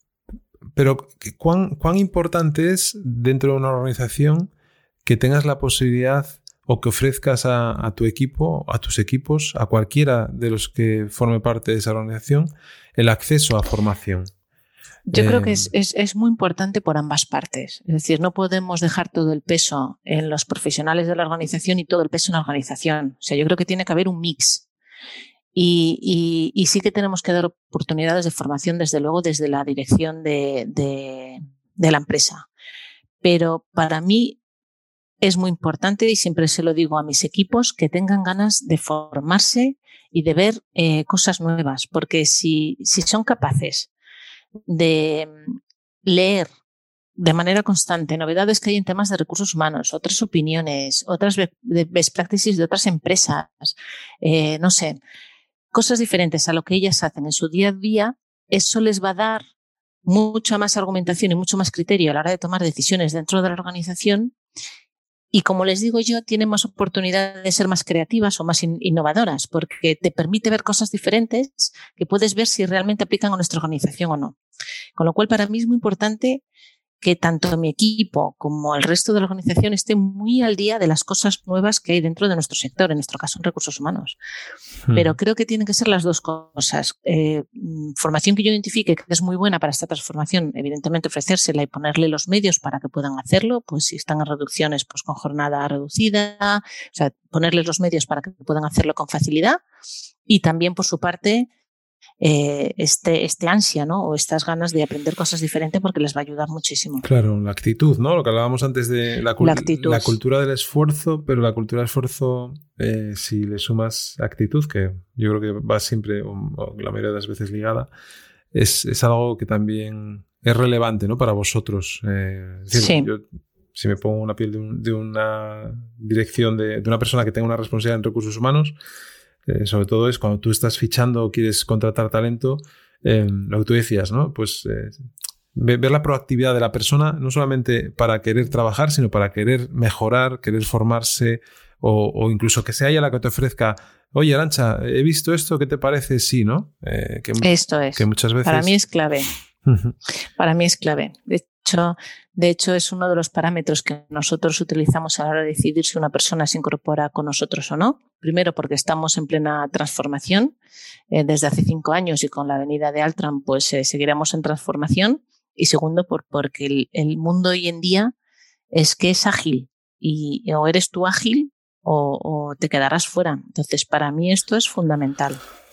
Pero, ¿cuán, ¿cuán importante es dentro de una organización que tengas la posibilidad o que ofrezcas a, tu equipo, a tus equipos, a cualquiera de los que forme parte de esa organización, el acceso a formación? Yo creo que es, em, muy importante por ambas partes. Es decir, no podemos dejar todo el peso en los profesionales de la organización y todo el peso en la organización. O sea, yo creo que tiene que haber un mix. Y, sí que tenemos que dar oportunidades de formación, desde luego, desde la dirección de, de la empresa. Pero para mí es muy importante, y siempre se lo digo a mis equipos, que tengan ganas de formarse y de ver eh, cosas nuevas, porque si, si son capaces de leer de manera constante novedades que hay en temas de recursos humanos, otras opiniones, otras best practices de otras empresas, eh, no sé, cosas diferentes a lo que ellas hacen en su día a día, eso les va a dar mucha más argumentación y mucho más criterio a la hora de tomar decisiones dentro de la organización y como les digo yo, tienen más oportunidad de ser más creativas o más innovadoras, porque te permite ver cosas diferentes que puedes ver si realmente aplican a nuestra organización o no. Con lo cual, para mí es muy importante que tanto mi equipo como el resto de la organización esté muy al día de las cosas nuevas que hay dentro de nuestro sector, en nuestro caso en recursos humanos. Hmm. Pero creo que tienen que ser las dos cosas. Eh, mm, formación que yo identifique que es muy buena para esta transformación, evidentemente ofrecérsela y ponerle los medios para que puedan hacerlo, pues si están en reducciones, pues con jornada reducida, o sea, ponerles los medios para que puedan hacerlo con facilidad. Y también, por su parte, eh, este, este ansia, ¿no? O estas ganas de aprender cosas diferentes porque les va a ayudar muchísimo. Claro, la actitud, ¿no? Lo que hablábamos antes de la, la, cultura del esfuerzo, pero la cultura del esfuerzo, eh, si le sumas actitud, que yo creo que va siempre, o, la mayoría de las veces ligada, es, es, algo que también es relevante, ¿no? Para vosotros. Eh, sí. Yo, si me pongo una piel de, de una dirección de, de, una persona que tenga una responsabilidad en recursos humanos, eh, sobre todo es cuando tú estás fichando o quieres contratar talento, eh, lo que tú decías, ¿no? Pues eh, ver la proactividad de la persona, no solamente para querer trabajar, sino para querer mejorar, querer formarse o, incluso que sea ella la que te ofrezca, oye, Arancha, he visto esto, ¿qué te parece? Sí, ¿no? que, esto es. Que muchas veces... Para mí es clave. Para mí es clave. De hecho, es uno de los parámetros que nosotros utilizamos a la hora de decidir si una persona se incorpora con nosotros o no. Primero, porque estamos en plena transformación eh, desde hace cinco años y con la venida de Altran, pues eh, seguiremos en transformación. Y segundo, por, porque el, mundo hoy en día es que es ágil y o eres tú ágil o te quedarás fuera. Entonces, para mí esto es fundamental.